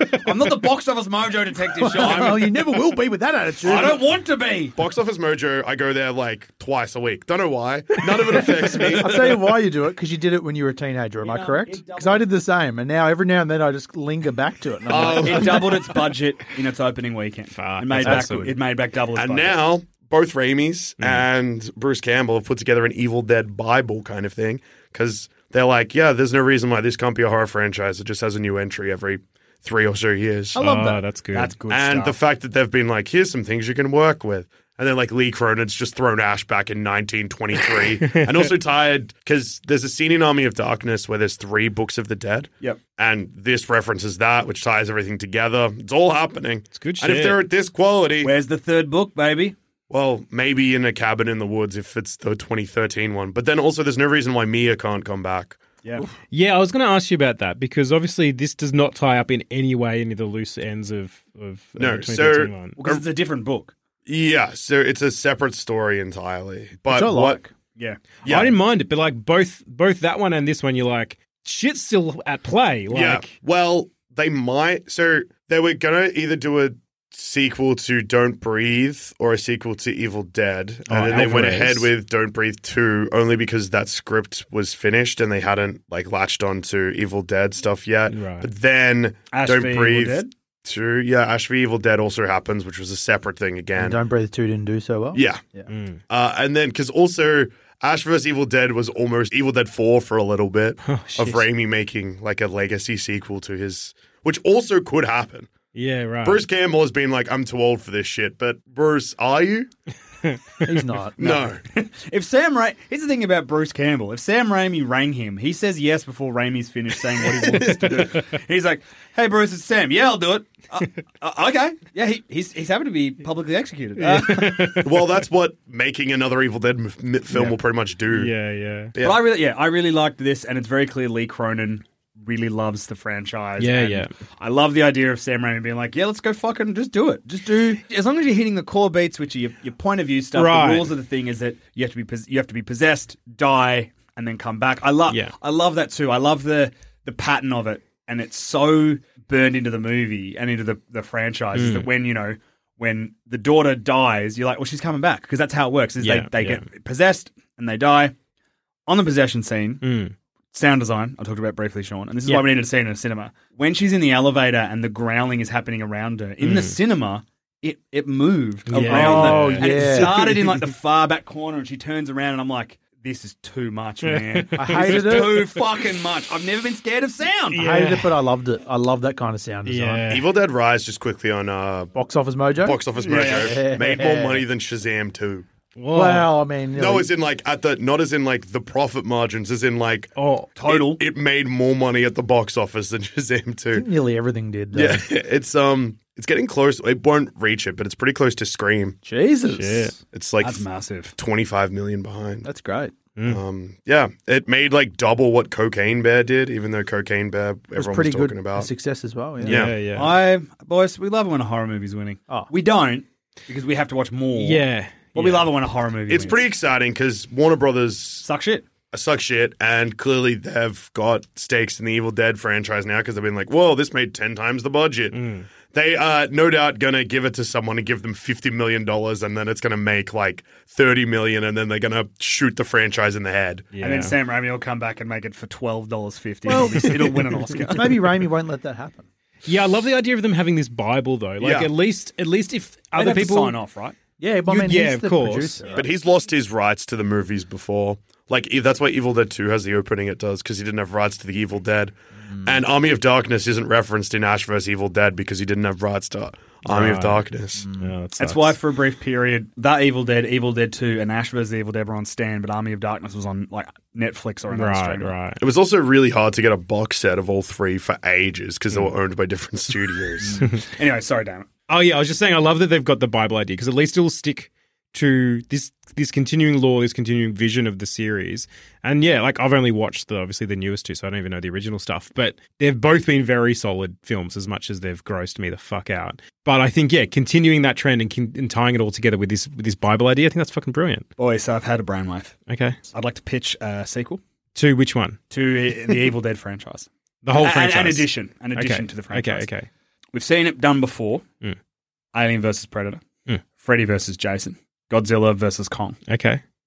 I'm not the box office mojo detective, oh, Sean. you never will be with that attitude. I don't want to be. Box Office Mojo. I go there like twice a week. Don't know why. None of it affects me. I'll tell you why you do it because you did it when you were a teenager. Am I correct? Because I did the same, and now every now and then I just linger back to it. And I'm like, It doubled its budget in its opening weekend. Fuck, it made that's back. awesome. It made back double its And budget. now both Raimis and Bruce Campbell have put together an Evil Dead Bible kind of thing because they're like, yeah, there's no reason why this can't be a horror franchise. It just has a new entry every three or so years. I love that. That's Oh, good. that's good. and stuff. the fact that they've been like, here's some things you can work with. And then, like, Lee Cronin's just thrown Ash back in 1923. and also tired because there's a scene in Army of Darkness where there's three books of the dead. Yep. And this references that, which ties everything together. It's all happening. It's good And if shit. they're at this quality, Where's the third book, baby? well, maybe in a cabin in the woods if it's the 2013 one. But then also, there's no reason why Mia can't come back. Yeah. Yeah, I was going to ask you about that because obviously this does not tie up in any way any of the loose ends of of uh, No, the so- 2013 one. Because it's a different book. Yeah, so it's a separate story entirely. But I what? like. Yeah. Yeah, I didn't mind it, but like both both that one and this one, you're like shit's still at play. Like, yeah. Well, they might. So they were gonna either do a sequel to Don't Breathe or a sequel to Evil Dead, Oh, and then they went ahead Alvarez. with Don't Breathe Two only because that script was finished and they hadn't like latched onto Evil Dead stuff yet. Right. But then Ash Don't v. Evil Breathe. Dead? Two, yeah, Ash v Evil Dead also happens, which was a separate thing again. And Don't Breathe Two didn't do so well. Yeah. Uh, and then, because also Ash vs. Evil Dead was almost Evil Dead 4 for a little bit of Raimi making like a legacy sequel to his, which also could happen. Yeah, right. Bruce Campbell has been like, I'm too old for this shit, but Bruce, are you? He's not. No. If Sam Ra- here's the thing about Bruce Campbell. If Sam Raimi rang him, he says yes before Raimi's finished saying what he wants to do. He's like, "Hey, Bruce, it's Sam. Yeah, I'll do it. Uh, uh, okay. Yeah, he, he's he's happy to be publicly executed. Uh, well, that's what making another Evil Dead m- m- film will pretty much do. Yeah, yeah. Yeah. But I really, yeah, I really liked this, and it's very clear Lee Cronin really loves the franchise. Yeah, and yeah. I love the idea of Sam Raimi being like, "Yeah, let's go fucking just do it. Just do as long as you're hitting the core beats, which are your, your point of view stuff. Right. The rules of the thing is that you have to be pos- you have to be possessed, die, and then come back. I love, Yeah. I love that too. I love the the pattern of it, and it's so burned into the movie and into the the franchise is that when you know. When the daughter dies, you're like, "Well, she's coming back," because that's how it works. Is Yeah, they, they yeah. get possessed and they die, on the possession scene, Mm. sound design, I talked about briefly, Sean, and this is Yeah. why we needed to see it in a cinema. When she's in the elevator and the growling is happening around her, in the cinema, it, it moved Mm. Yeah. around Oh, the, and it yeah. started in like the far back corner and she turns around and I'm like, this is too much, man. I hated this is it. too fucking much. I've never been scared of sound. I hated it, but I loved it. I love that kind of sound design. Yeah. Evil Dead Rise, just quickly on uh, Box office mojo. Box Office Mojo, Yeah. made more money than Shazam 2. Whoa. Well, I mean, you know, Oh. No, as in like at the not as in like the profit margins, as in like Oh, Total. It, it made more money at the box office than Shazam two. nearly everything did. Though. Yeah, it's um, it's getting close. It won't reach it, but it's pretty close to Scream. Jesus, Shit. It's like That's massive. twenty five million behind. that's great. Um, yeah, it made like double what Cocaine Bear did, even though Cocaine Bear everyone It was was, pretty talking good about. success as well. Yeah. Yeah. yeah, yeah. I, boys, we love it when a horror movie's winning. Oh. We don't because we have to watch more. yeah. But we love it when a horror movie It's wins. pretty exciting because Warner Brothers Suck shit. suck shit, and clearly they've got stakes in the Evil Dead franchise now because they've been like, "Whoa, this made ten times the budget." Mm. They are no doubt gonna give it to someone and give them fifty million dollars, and then it's gonna make like thirty million, and then they're gonna shoot the franchise in the head. Yeah. And then Sam Raimi will come back and make it for twelve dollars fifty. Well, it'll win an Oscar. Maybe Raimi won't let that happen. yeah, I love the idea of them having this Bible though. Like Yeah. at least, at least if other Other people people sign off, right? Yeah, but You- I mean, yeah, he's of the course. producer. But he's lost his rights to the movies before. Like e- that's why Evil Dead Two has the opening it does because he didn't have rights to the Evil Dead, Mm. and Army of Darkness isn't referenced in Ash vs Evil Dead because he didn't have rights to Army of Right. Mm. Darkness. No, that That's Oh, sucks. why, for a brief period, that Evil Dead, Evil Dead Two, and Ash vs Evil Dead were on Stan, but Army of Darkness was on like Netflix or another Right, streamer. right. It was also really hard to get a box set of all three for ages because they Mm. were owned by different studios. Anyway, sorry, damn it. Oh yeah, I was just saying I love that they've got the Bible idea because at least it'll stick to this this continuing law, this continuing vision of the series. And yeah, like I've only watched the obviously the newest two, so I don't even know the original stuff. But they've both been very solid films as much as they've grossed me the fuck out. But I think yeah, continuing that trend and, con- and tying it all together with this with this Bible idea, I think that's fucking brilliant. Boy, so I've had a brainwave. Okay. I'd like to pitch a sequel To which one? to uh, the Evil Dead franchise. The whole An- Oh, franchise. An addition, an addition okay. to the franchise. Okay, okay. We've seen it done before. Mm. Alien versus Predator, Mm. Freddy versus Jason, Godzilla versus Kong. Okay.